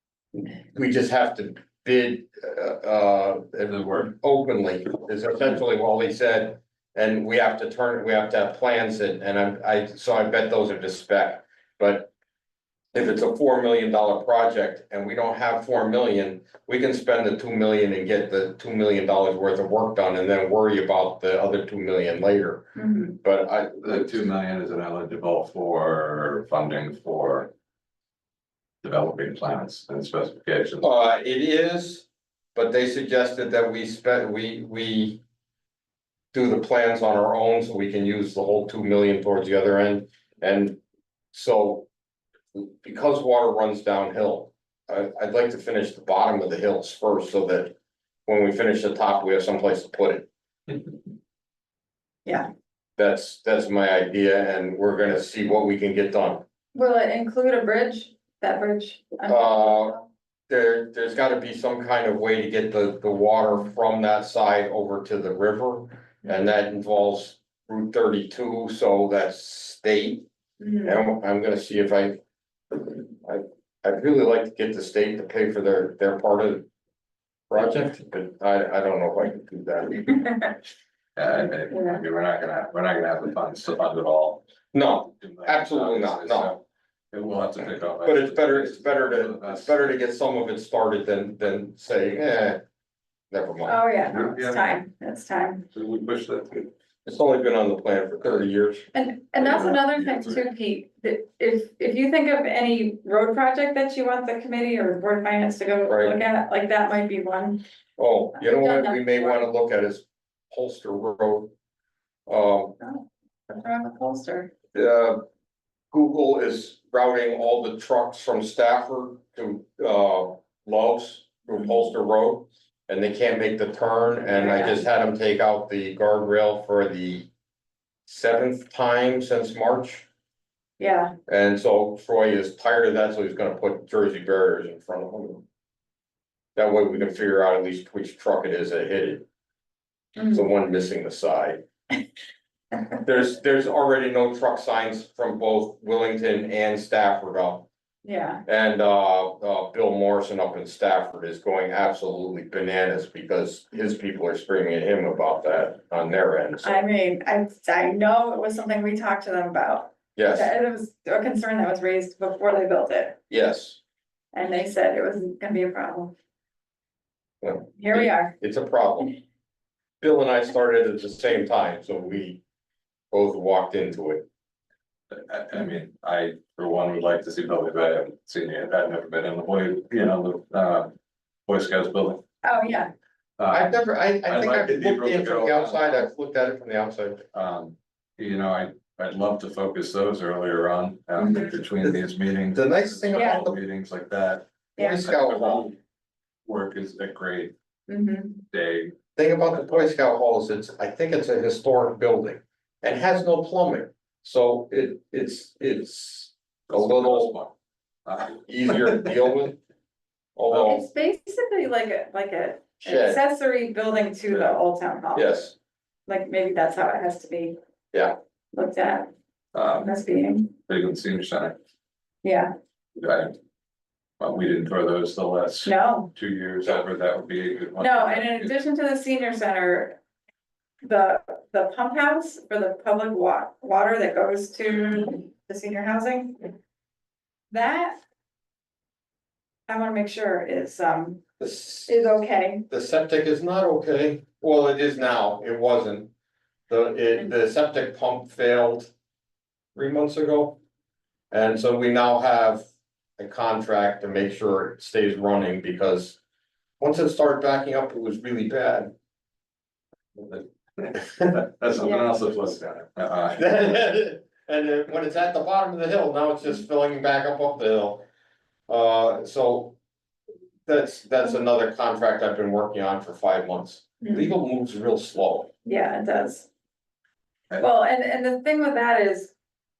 we just have to bid, uh, uh, The word. openly, is essentially what he said. And we have to turn, we have to have plans and, and I'm- I, so I bet those are to spec, but. If it's a four million dollar project and we don't have four million, we can spend the two million and get the two million dollars worth of work done and then worry about the other two million later. Mhm. But I, The two million is eligible for funding for. Developing plans and specifications. uh, it is, but they suggested that we spend, we, we. Do the plans on our own so we can use the whole two million towards the other end and so. Because water runs downhill, I, I'd like to finish the bottom of the hills first so that. When we finish the top, we have someplace to put it. Yeah. That's, that's my idea and we're gonna see what we can get done. Will it include a bridge, that bridge? I'm- Uh, There, there's gotta be some kind of way to get the, the water from that side over to the river. And that involves Route thirty-two, so that's state, Mhm. and I'm- I'm gonna see if I. I, I'd really like to get the state to pay for their, their part of. the Project, but I, I don't know if I can do that, Uh, I mean, I mean, we're not gonna, we're not gonna have the funds to fund it all. no, absolutely not, no, It will have to pick up. but it's better, it's better to, it's better to get some of it started than, than say, eh. Never mind, Oh, yeah, no, Yeah. it's time, it's time. So We push that through. it's only been on the plan for thirty years. And, and that's Yeah. another thing too, Pete, that if, if you think of any road project that you want the committee or the board of finance to go Right. look at, like that might be one. Oh, you know I've done what, that we may before. wanna look at is Holster Road. Um, What's wrong with Holster? uh, Google is routing all the trucks from Stafford to, uh, Loves through Holster Road. And they can't make the turn, and I just had them take out the guardrail for the seventh time since March. Yeah, And so Troy is tired of that, so he's gonna put Jersey barriers in front of them. That way we can figure out at least which truck it is that hit it. Mm. The one missing the side. There's, there's already no truck signs from both Willington and Stafford up. yeah, And, uh, uh, Bill Morrison up in Stafford is going absolutely bananas because his people are screaming at him about that on their end. So, I mean, I, I know it was something we talked to them about. Yes, That- It was a concern that was raised before they built it, yes, and they said it wasn't gonna be a problem. Well, Here we are, it's a problem. Bill and I started at the same time, so we both walked into it. I, I mean, I, for one, would like to see Billy, but I haven't seen it, I've never been in the boy, you know, the, uh, Boy Scouts building. Uh, oh, yeah, I've never, I, I I'd think like I've to be looked able in to from the go- outside, I've looked at it from the outside. Um, you know, I, I'd love to focus those earlier on, um, Mhm. between these meetings. The nice thing Yeah. about the Meetings like that. Boy yeah, Scout Hall, Work is a great Mm-hmm. mhm, day. thing about the Boy Scout Hall is it's, I think it's a historic building and has no plumbing. So it, it's, it's a little Uh, easier to deal with. Although, it's basically like a, like a an shed, accessory building to the old town hall. yes, Like, maybe that's how it has to be. Yeah. Looked at, um, must be, big and senior center, yeah, I, but we didn't throw those the last no, two years ever, that would be a good one. no, and in addition to the senior center. The, the pump house for the public wa- water that goes to the senior housing. That. I wanna make sure is, um, the, s- is okay, the septic is not okay. Well, it is now, it wasn't. The, it, the septic pump failed three months ago. And so we now have a contract to make sure it stays running because once it started backing up, it was really bad. That's someone else's list, uh, uh, And then when it's at the bottom of the hill, now it's just filling back up up the hill. Uh, so. That's, that's another contract I've been working on for five months. Mhm. Legal moves real slow. yeah, it does. Okay. Well, and, and the thing with that is.